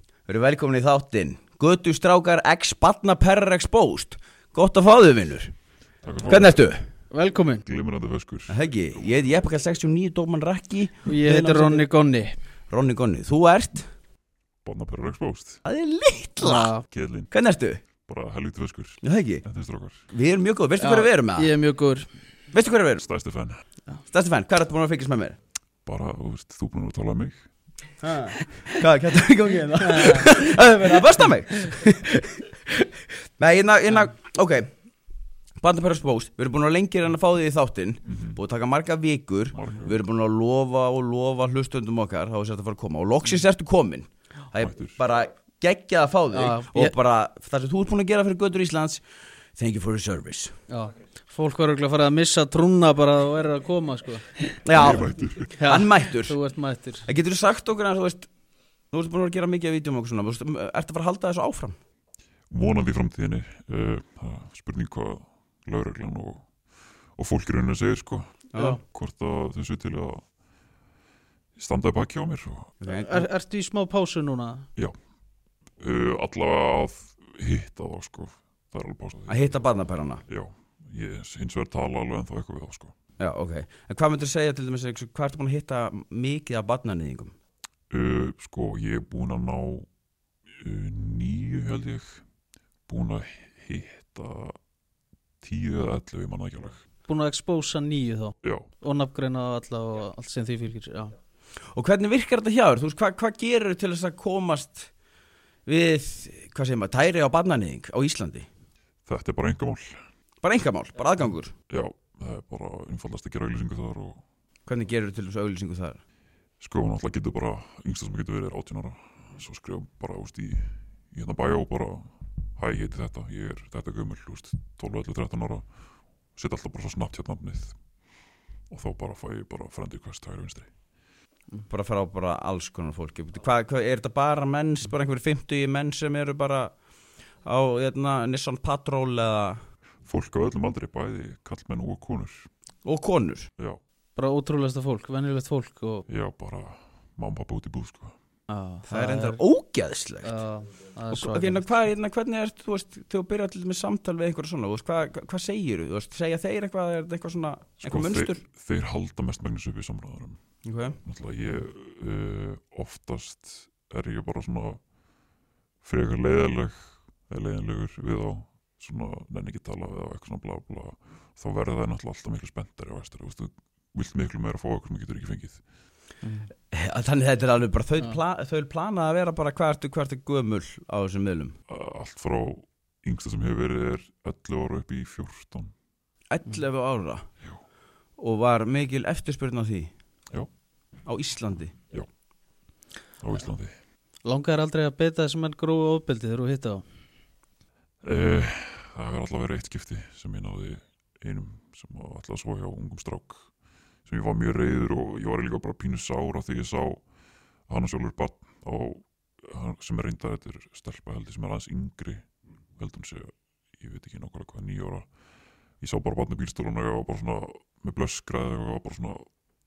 við erum velkomin í þáttinn Götu strákar X Batna Perra Exposed Gott að fá þau vinnur Hvernig ertu? Velkomin, Glimrandi feskur Það Heggi, ég heiti Jeppakall 69, Dóman Rakki ég heiti Ronni Gonni Ronni Gonni, þú ert? Bonnapörur exposed Það er litla Já, Kjellin Hvernig ertu? Bara helvítið feskur Já, Heggi, Þetta er strókar við erum mjög góð, veistu hverju við erum með Ég það? er mjög góður Veistu hverju við erum? Stæsti fenn Stærsti fenn, hvað er þetta búin að fylgjast með mér? Bara, þú veist, þú búin að tala um mig Hvað, hvað er þetta í gangi hérna? Það er verið að besta mig Nei, hérna, hérna, ok Batna Perra Exposed, við erum búin að lengir en að fá þig í þáttinn Mhm. Búið að taka marga vikur Margar. Við erum búin að lofa og lofa hlustöndum okkar þá er þetta að fara að koma og loksins ertu komin Það er Mættur. bara geggjað að fá þig Já, og ég- bara það sem þú ert búin að gera fyrir Götur Íslands Thank you for your service Já, fólk var auðvitað að fara að missa trúna bara og er að koma sko Já, Já, hann mættur Þú ert mættur En getur þú sagt okkur að þú veist Þú ert búin að gera mikið af vídjum og okkur svona þú veist, Ertu að fara að halda þessu áfram? Vonandi í framtíðinni uh, það er Spurning hvað lauruglan og, og fólk í rauninu segir sko Já. Hvort að þau séu til að Standa í baki á mér og, er, Ertu í smá pásu núna? uh, Allavega að hitta þá sko Það er alveg pása Að hitta barnaperrana Já, ég hins vegar tala alveg en þá eitthvað við þá sko Já, ok En hvað myndir segja til dæmis eins og Hvað ertu búin að hitta mikið af barnanýðingum? Uh, sko, ég er búinn að ná uh, nýju held ég búinn að hitta tíu eða ellu, ég manna ekki alveg Búin að expósa nýju þá Já, og nafngreina á alla og allt sem því fylgir Já, Og hvernig virkar þetta hjá þér? Þú veist, hvað, hvað gerur til þess að komast við, hvað segir maður, tæri á barnanýðing á Íslandi? þetta er bara engamál Bara engamál, bara aðgangur. Já, það er bara einfaldast að gera auðlýsingu þar og Hvernig gerur til þess að auðlýsingu þar? sko, hann alltaf getur bara yngsta sem getur verið er 18 ára svo skrifa bara, úst, í, í hérna bæja og bara hæ, ég heiti þetta, ég er þetta gömul úst, 12, 11, 13 ára setja alltaf bara svo snabbt hérna nafnið og þá bara fæ ég bara frendi hvers tæri vinstri Bara fara á bara alls konar fólki. Hvað, hvað, er þetta bara menns, bara einhverjir 50 menn sem eru bara á eitna, Nissan Patrol eða, fólk á öllum aldrei, bæði kallmenn og konur og konur? já, bara ótrúlegasta fólk, venjulegt fólk og já, bara mamma pappa út í búð sko. Já, Það, er enda ógeðslegt. Já, það er Og, svo ok, ná, hvað, hérna, hvernig er, þú veist, þegar þú byrjar til með samtal við einhverja svona, þú veist, hvað, hvað- hvað segir þú, veist, segja þeir eitthvað, er þetta eitthvað svona, Sko, eitthvað munstur? þeir, þeir halda mest megnis upp í samræðarum Okay. náttúrulega ég uh, oftast er ég bara svona frekar leiðileg eða leiðilegur við á svona nenni ekki tala við á eitthvað svona bla bla þá verða það náttúrulega alltaf miklu spenntari og æstari, þú vilt miklu meira fá eitthvað sem þú getur ekki fengið Að Eh, Þannig þetta er alveg bara þau, Já. pla, þau plana að vera bara hvað ertu, hvað ertu gömul á þessum miðlum Uh, allt frá yngsta sem hefur verið er 11 ára upp í 14 11 ára Já. og var mikil eftirspurn á því Já. á Íslandi á Íslandi Langar aldrei að beita þessum menn gróðu ofbeldi þegar þú hitta á Eh, Það hefur alltaf verið eitt skipti sem ég náði einum sem var alltaf svo hjá ungum strák sem ég var mjög reyður og ég var líka bara pínu sár af því ég sá að hann er sjálfur barn á, hann- sem er reyndar þetta er stelpa heldur sem er aðeins yngri heldur hann sé, ég veit ekki nákvæmlega hvað nýja ára ég sá bara barn í bílstólun og ég var bara svona með blöskraði og ég var bara svona